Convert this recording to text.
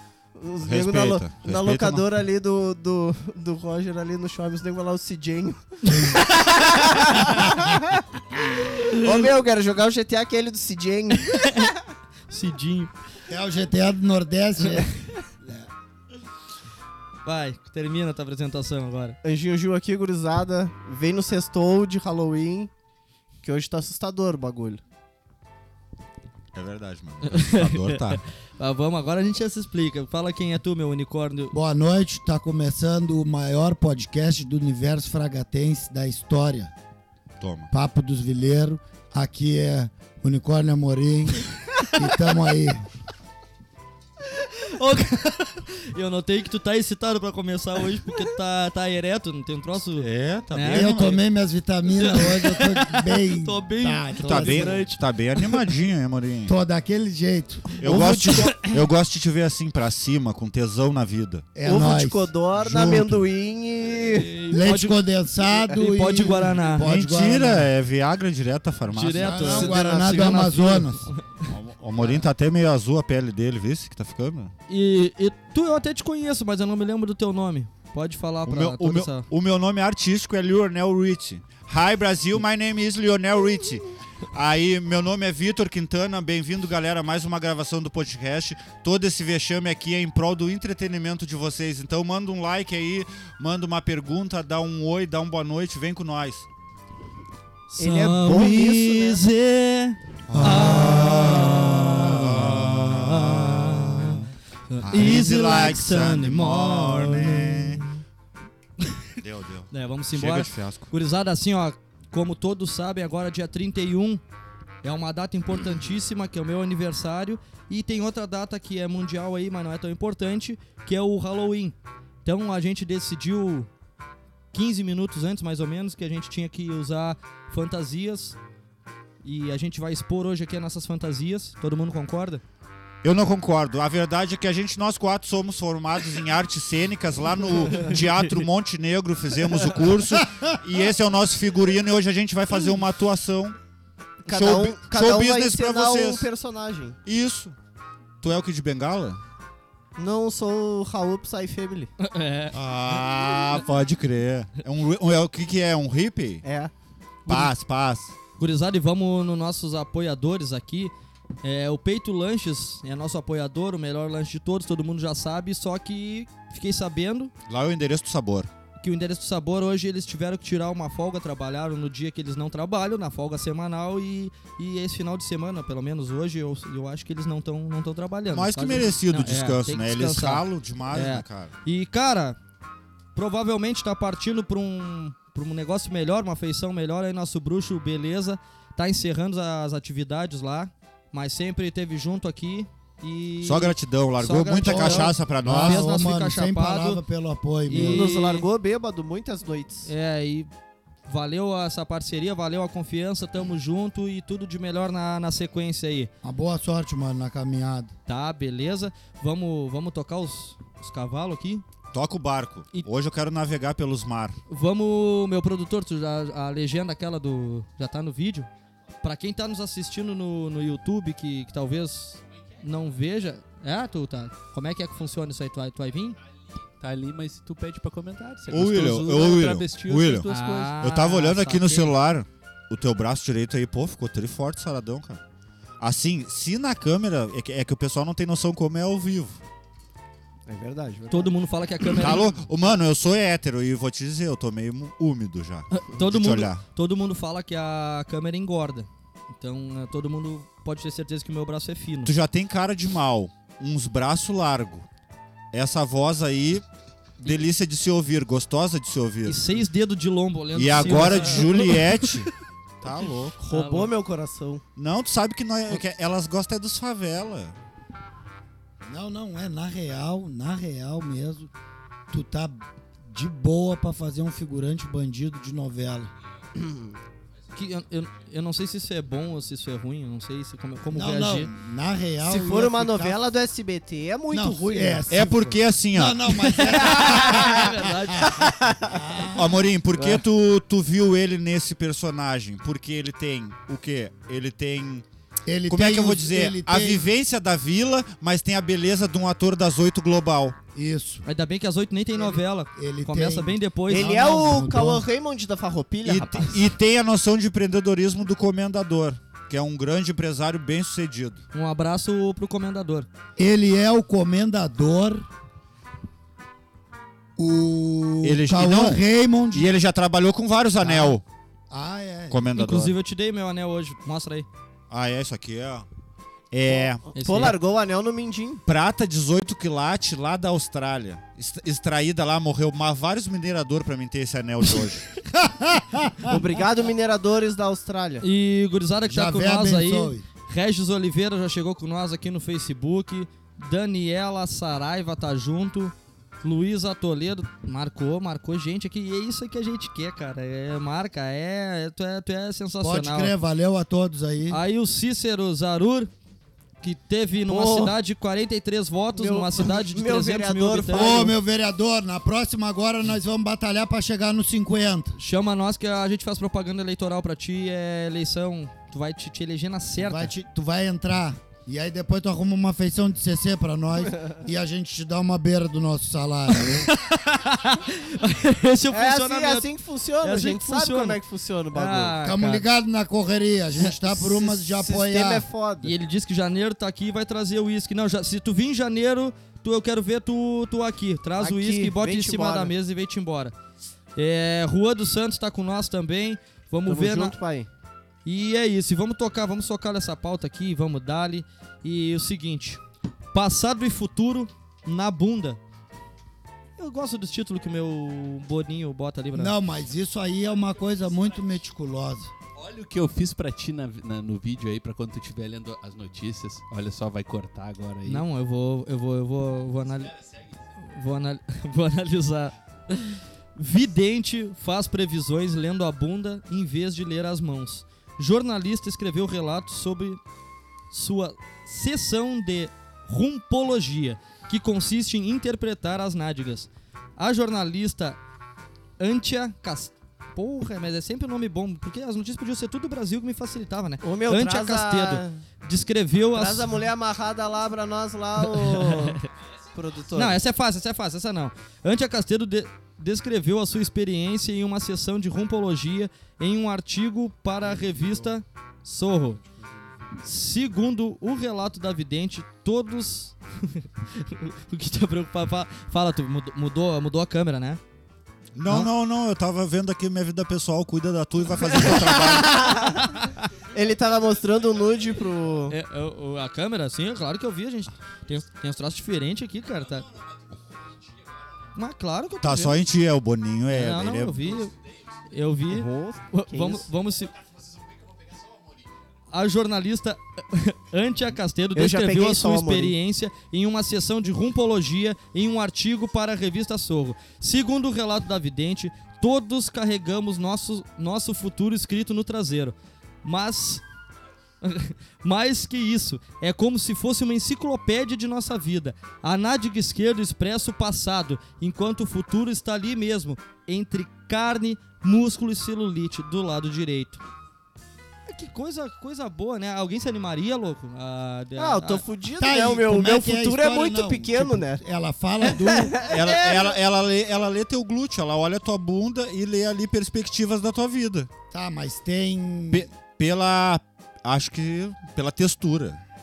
Os nego na, Respeita, lo- na respeita, locadora ali do, do, do Roger ali no shopping, os nego lá, o CJ. Ô meu, quero jogar o GTA aquele do CJ. Cidinho. é. É o GTA do Nordeste. é. Vai, termina a tua apresentação agora. Anjinho Gil aqui, gurizada. Vem no sextou de Halloween, que hoje tá assustador o bagulho. É verdade, mano. Assustador tá. Ah, vamos, agora a gente já se explica. Fala quem é tu, meu unicórnio. Boa noite, tá começando o maior podcast do universo fragatense da história. Toma. Papo dos Vileiros. Aqui é Unicórnio Amorim. e tamo aí. Ô, cara, eu notei que tu tá excitado pra começar hoje porque tu tá, tá ereto, não tem um troço. É, tá Né? bem. Eu tomei minhas vitaminas hoje, eu tô bem. Tô bem. Tá, Tu tô, tá assim, bem, tu tá bem animadinho, hein, Morinho? tô daquele jeito. Eu gosto, de, eu gosto de te ver assim pra cima, com tesão na vida. É Ovo nóis. de codorna, Junto. amendoim e... E Leite pode- condensado E e. pode Guaraná. Pode Mentira, Guaraná. é Viagra direto à farmácia. Direto. Ah, não, Se der na- Guaraná se do der na Amazonas. O Morim tá até meio azul a pele dele, viu isso que tá ficando? E, e tu eu até te conheço, mas eu não me lembro do teu nome. Pode falar O pra meu, toda o, meu, essa. o meu nome artístico é Lionel Rich. Hi Brasil, my name is Lionel Rich. Aí, meu nome é Vitor Quintana, bem-vindo galera, a mais uma gravação do podcast. Todo esse vexame aqui é em prol do entretenimento de vocês. Então manda um like aí, manda uma pergunta, dá um oi, dá um boa noite, vem com nós. Ele é São bom nisso, né? Luís- Ah, Easy like Sunday morning. Deu, deu. É, vamos Chega embora. de fiasco. Gurizada, assim, ó, como todos sabem, agora dia 31 é uma data importantíssima, que é o meu aniversário, e tem outra data que é mundial aí, mas não é tão importante, que é o Halloween. Então a gente decidiu 15 minutos antes, mais ou menos, que a gente tinha que usar fantasias. E a gente vai expor hoje aqui as nossas fantasias. Todo mundo concorda? Eu não concordo. A verdade é que a gente, nós quatro, somos formados em artes cênicas lá no Teatro Montenegro, fizemos o curso. E esse é o nosso figurino e hoje a gente vai fazer uma atuação. Cada Show um, bu- cada show um vai business pra encenar um vocês. personagem. Isso. Tu é o Kid Bengala? Não sou o Raul Psy Family. É. Ah, pode crer. É um, ri- é o que que é? Um hippie? É. Paz, paz. Gurizada, e vamos nos nossos apoiadores aqui. É, o Peito Lanches é nosso apoiador, o melhor lanche de todos, todo mundo já sabe, só que fiquei sabendo Lá é o endereço do sabor. que o Endereço do Sabor hoje eles tiveram que tirar uma folga, trabalharam no dia que eles não trabalham, na folga semanal e, e esse final de semana, pelo menos hoje, eu, eu acho que eles não estão não tão trabalhando. Mais que Caso- merecido o Não, é, descanso, tem que né? Eles descansar. ralam demais, É. né, cara? E, cara, provavelmente tá partindo pra um, pra um negócio melhor, uma feição melhor. Aí nosso bruxo, beleza, tá encerrando as atividades lá, mas sempre esteve junto aqui e... Só gratidão. Largou muita gratidão. cachaça pra nós. Fez ô, nós mano, ficar sem chapado. palavra pelo apoio, E- meu. Nos largou bêbado muitas noites. É, e valeu essa parceria, valeu a confiança, tamo junto e tudo de melhor na, na sequência aí. Uma boa sorte, mano, na caminhada. Tá, beleza? Vamos, vamos tocar os, os cavalos aqui? Toca o barco. E- Hoje eu quero navegar pelos mar. Vamos, meu produtor, tu já- a legenda aquela do. já tá no vídeo. Pra quem tá nos assistindo no, no YouTube, que, que talvez não veja. É, tu tá. Como é que é que funciona isso aí? Tu vai, tu vai vir? Tá ali, mas tu pede pra comentar. Se é Ô, William, gostoso, ô, dá um William, travesti, eu William. sei as tuas coisas. Ah, Eu tava olhando aqui no saquei. celular, o teu braço direito aí, pô, ficou tri forte, saradão, cara. Assim, se na câmera, é que, é que o pessoal não tem noção como é ao vivo. É verdade. verdade. Todo mundo fala que a câmera. Tá louco? Ô, Mano, eu sou hétero e vou te dizer, eu tô meio mu- úmido já. todo de te mundo, olhar. todo mundo fala que a câmera engorda. Então, eh, todo mundo pode ter certeza que o meu braço é fino. Tu já tem cara de mal, uns braços largos. Essa voz aí, delícia de se ouvir, gostosa de se E ouvir. seis dedos de lombo olhando assim, E pra cima, agora de sabe? Juliette. Tá louco. Roubou meu coração. é Não, tu sabe que, nós, que elas gostam é dos favela. Não, não, é na real, na real mesmo. Tu tá de boa pra fazer um figurante bandido de novela. Que eu, eu, eu não sei se isso é bom ou se isso é ruim, eu não sei se como, como não, reagir. não, na real. Se eu for ia uma ficar- novela do SBT, é muito Não, ruim. É, né? se É for- porque assim, ó. Não, não, mas é- É verdade. Ó, Amorim, por É. que tu, tu viu ele nesse personagem? Porque ele tem o quê? Ele tem. ele como é tem que eu vou os- dizer? ele A tem- vivência da vila, mas tem a beleza de um ator das oito global. Isso. Ainda bem que às oito nem tem novela. ele Começa tem- bem depois. Ele não, é não, o mudou. um- Cauã Raymond da Farroupilha, E, rapaz. te- e tem a noção de empreendedorismo do comendador, que é um grande empresário bem sucedido. Um abraço pro comendador. Ele é o comendador. O Ele- e Cauã não- Raymond. E ele já trabalhou com vários anel, Ah, Tá. é. comendador. Inclusive, eu te dei meu anel hoje. Mostra aí. Ah, é, isso aqui é. É. Esse Pô, aí. largou o anel no Mindim. Prata 18 quilate lá da Austrália. Est- Extraída lá, morreu mas vários mineradores pra mim ter esse anel de hoje. Obrigado, mineradores da Austrália. Ah. E gurizada que Já tá com vem nós aí. abençoe. Regis Oliveira já chegou com nós aqui no Facebook. Daniela Saraiva tá junto. Luísa Toledo marcou, marcou gente aqui. E é isso que a gente quer, cara. É marca, é. é- Tu é, tu é Pode sensacional. crer, valeu a todos aí. Aí o Cícero Zarur, que teve numa Pô. cidade 43 votos, Meu- numa cidade de meu 300 mil vereador habitantes. Ô, meu vereador, na próxima agora nós vamos batalhar pra chegar nos 50. Chama nós que a gente faz propaganda eleitoral pra ti. É eleição. Tu vai te, te eleger na certa. Vai te- tu vai entrar. E aí depois tu arruma uma feição de CC pra nós e a gente te dá uma beira do nosso salário. hein? Esse é o É assim, funcionamento. é assim que funciona, É assim a gente que sabe funciona. como é que funciona o bagulho. Ah, Tamo cara. ligado na correria, a gente tá por umas de O sistema é apoiar. foda. E ele disse que janeiro tá aqui e vai trazer o uísque. Não, já- se tu vir em janeiro, tu, eu quero ver tu, tu aqui. Traz o Aqui, uísque, bota vem-te em cima embora. da mesa e vem-te embora. É, Juan dos Santos tá com nós também. Vamos Tamo ver. na- junto, pai. E é isso. E vamos tocar, vamos tocar nessa pauta aqui, vamos dali. E o seguinte: passado e futuro na bunda. Eu gosto dos títulos que o meu Boninho bota ali né? pra Não, mas isso aí é uma coisa muito meticulosa. Olha o que eu fiz pra ti na- na- no vídeo aí, pra quando tu estiver lendo as notícias. Olha só, vai cortar agora aí. Não, eu vou. Eu vou. Eu vou. Vou, anali- vou, anal- vou analisar. Vidente faz previsões lendo a bunda em vez de ler as mãos. Jornalista escreveu relatos sobre sua sessão de rumpologia, que consiste em interpretar as nádegas. A jornalista Antia Cas... Porra, mas é sempre o nome bom, porque as notícias podiam ser tudo do Brasil que me facilitava, né? Ô, meu, Ante traz Acastedo. a... Descreveu as traz a mulher amarrada lá pra nós lá, o produtor. Não, essa é fácil, essa é fácil, essa não. Antia Castedo de- descreveu a sua experiência em uma sessão de rumpologia em um artigo para a revista Sorro. Segundo o relato da vidente, todos. o que tá preocupado? Fala, fala tu mudou- mudou, mudou a câmera, né? Não, não, não, eu tava vendo aqui minha vida pessoal, cuida da tua e vai fazer teu trabalho. Ele tava mostrando o nude pro... É, o- o- a câmera, sim, é claro que eu vi, gente. Tem, tem uns troços diferentes aqui, cara. Tá... Mas claro que eu tô Tá vendo. só em ti, é o Boninho, é. Não, não, ele é- eu vi. Eu vi. Rosto, que vamos, isso? vamos se. A jornalista Antia Castedo Eu já descreveu peguei a só sua o Amorim. experiência em uma sessão de rumpologia em um artigo para a revista Sorro. Segundo o relato da vidente, todos carregamos nosso, nosso futuro escrito no traseiro. Mas. Mais que isso, é como se fosse uma enciclopédia de nossa vida. A nádega esquerda expressa o passado, enquanto o futuro está ali mesmo, entre carne, músculo e celulite, do lado direito. Ah, Que coisa, coisa boa, né? Alguém se animaria, louco? Ah, de- Ah, eu tô ah, fudido, Tá né? aí, o meu, como meu é que é a futuro é, história? muito Não, pequeno, tipo, né? Ela fala do. Ela, ela, ela, lê, ela lê teu glúteo, ela olha tua bunda e lê ali perspectivas da tua vida. tá, mas tem. Pe- pela. Acho que. pela textura.